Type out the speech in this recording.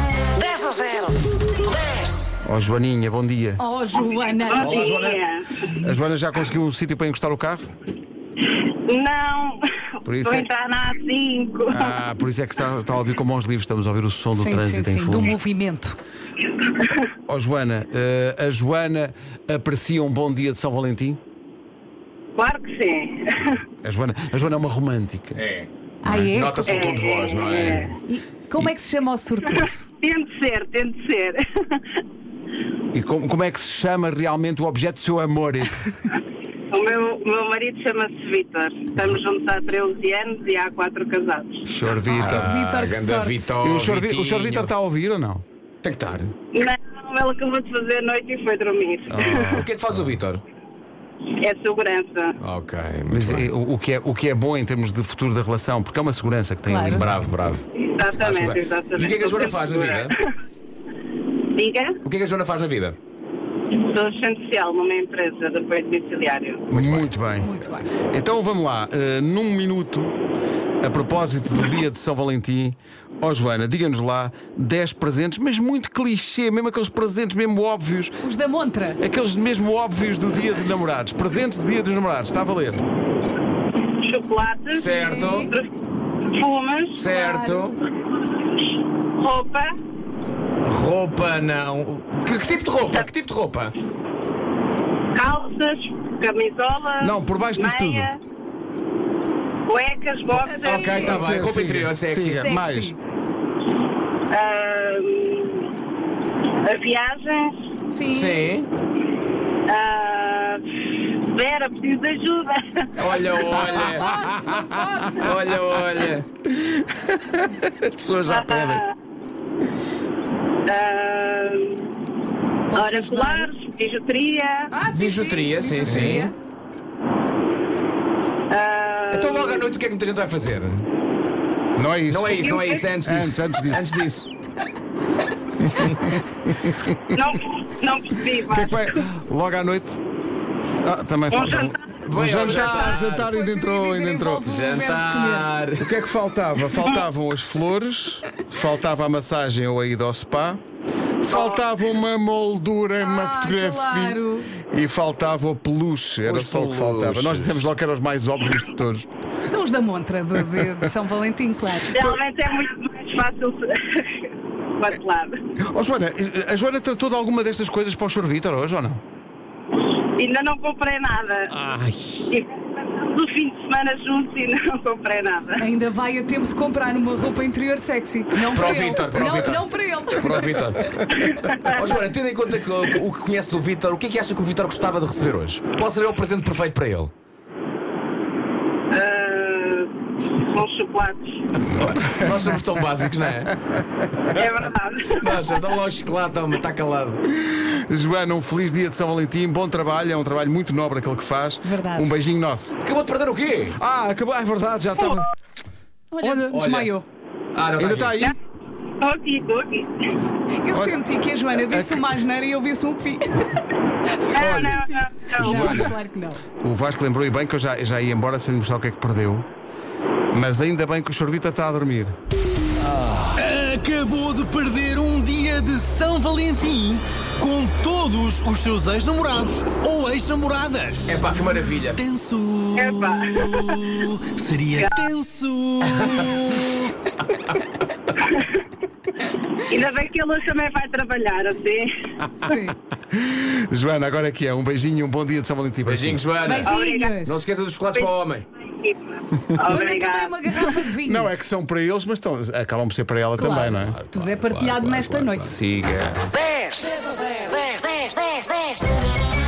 10 a 0. 10. Ó Joaninha, bom dia. Oh, Joana. Olá, Bom Joana. dia. A Joana já conseguiu um sítio para encostar o carro? Não, Por isso vou é- entrar na A5. Ah, por isso é que está, está a ouvir com mãos livres, estamos a ouvir o som do Sim, sim, trânsito sim, em do fundo. movimento. Ó Joana, eh, a Joana aprecia um bom dia de São Valentim? Claro que sim. A Joana, a Joana é uma romântica. É. Ah, é? Nota-se pelo tom de voz, não é? E como é que se chama o sortudo? Tente ser, tente ser. E como, como é que se chama realmente o objeto do seu amor? O meu, o meu marido chama-se Vitor. Estamos juntos há 13 anos e há 4 casados. Senhor Vitor. Vitor, que sorte. Vitor. E o senhor Vi- o senhor tá- Vitor Ah, Vitinho. está a ouvir ou não? Tem que estar. Não, ele acabou de fazer noite e foi dormir. Ah. O que é que faz o Vitor? É segurança. Ok, Mas muito bem. eh, o, o que é, o que é bom em termos de futuro da relação, porque é uma segurança que tem Claro. ali. Bravo, bravo. Acho Exatamente, bem. exatamente. E o que é que a Joana faz na vida? Diga, O que é que a Joana faz na vida? sou assistente social numa empresa de apoio domiciliário. Muito bem. Muito bem. Então vamos lá, eh, num minuto, a propósito do dia de São Valentim, ó Joana, diga-nos lá 10 presentes, mas muito clichê, mesmo aqueles presentes mesmo óbvios, Os da Montra. aqueles mesmo óbvios do dia de namorados. Presentes de dia dos namorados, está a valer. Chocolate, Certo, perfumes, certo. roupa, Roupa não. Que, que tipo de roupa? Que tipo de roupa? calças, camisola. Não, por baixo disso meia, Cuecas, boxers. Ok, Ok, está Pode bem. ser, Roupa siga, interior, sexy. siga. Sexy. É, mais. ah, viagens. Sim. Sim. ah, Vera, preciso de ajuda. Olha, olha, Posso, não posso. olha, olha. As pessoas já pedem. Ah, Posso ora, ajudar? colares, bijuteria. Ah, sim, Bijuteria, sim, sim. bijuteria. ah, Então logo à noite o que é que muita gente vai fazer? Não é isso. Não é isso, não é isso, é antes Antes, disso. antes disso. Antes disso. não, não percebi. O que é que vai? Logo à noite. Ah, também Um falta. jantar. Vai ao jantar, jantar. jantar, Pois ainda eu ia entrou, dizer, ainda entrou. envolve o momento de Jantar. O que é que faltava? Faltavam as flores, faltava a massagem ou a ida ao spa, faltava uma moldura, uma Ah, fotografia claro. e faltava o peluche. Era Os só o que faltava. peluches. Nós dissemos logo que eram os mais óbvios de todos. comer. São os da Montra, de, de- de São Valentim, claro. Realmente é muito mais fácil se- martelado. Oh, Joana, a Joana tratou de alguma destas coisas para o Sr. Vítor hoje ou não? Ainda não comprei nada. E Tipo, do fim de semana juntos e ainda não comprei nada. Ainda vai a tempo de comprar uma roupa interior sexy. Não Para o para, ele. Vítor, para o não, Vítor. não para ele. Para o Vitor. Ó Joana, tendo em conta que- o, que conhece do Vitor, o que é que acha que o Vitor gostava de receber hoje? Qual seria o presente perfeito para ele? Ah, bons chocolates. Nós somos tão básicos, não é? É verdade. Nossa, dá lá o chocolate, toma, está calado. Joana, um feliz dia de São Valentim, bom trabalho, é um trabalho muito nobre aquele que faz. Verdade. Um beijinho nosso. Acabou de perder o quê? Ah, acabou, ah, é verdade, já estava. Olha, Olha. desmaiou. Ah, não, Ainda tá está aí? Estou aqui, estou aqui. Eu Olha. senti que a Joana disse a- uma asneira e eu vi-se um pi. Não, Ah, não, não. não. Joana. Claro que não. O Vasco lembrou e bem que eu já, já ia embora sem lhe mostrar o que é que perdeu. Mas ainda bem que o Sorvita está a dormir. Acabou de perder um dia de São Valentim com todos os seus ex-namorados ou ex-namoradas. É pá, que maravilha. tenso. Epá. Seria tenso. Ainda bem que ele hoje também vai trabalhar, assim. Joana, agora é que é. Um beijinho e um bom dia de São Valentim. Beijinhos, Joana. Beijinhos. é Não se esqueça dos chocolates para o homem. Olha também uma Tipo, Obrigada. garrafa de vinho. Não é que são para eles, mas estão, acabam por ser para ela Claro. também, não é? Tudo é partilhado nesta noite. Siga. 10. 10 a 0. 10, 10, 10, 10.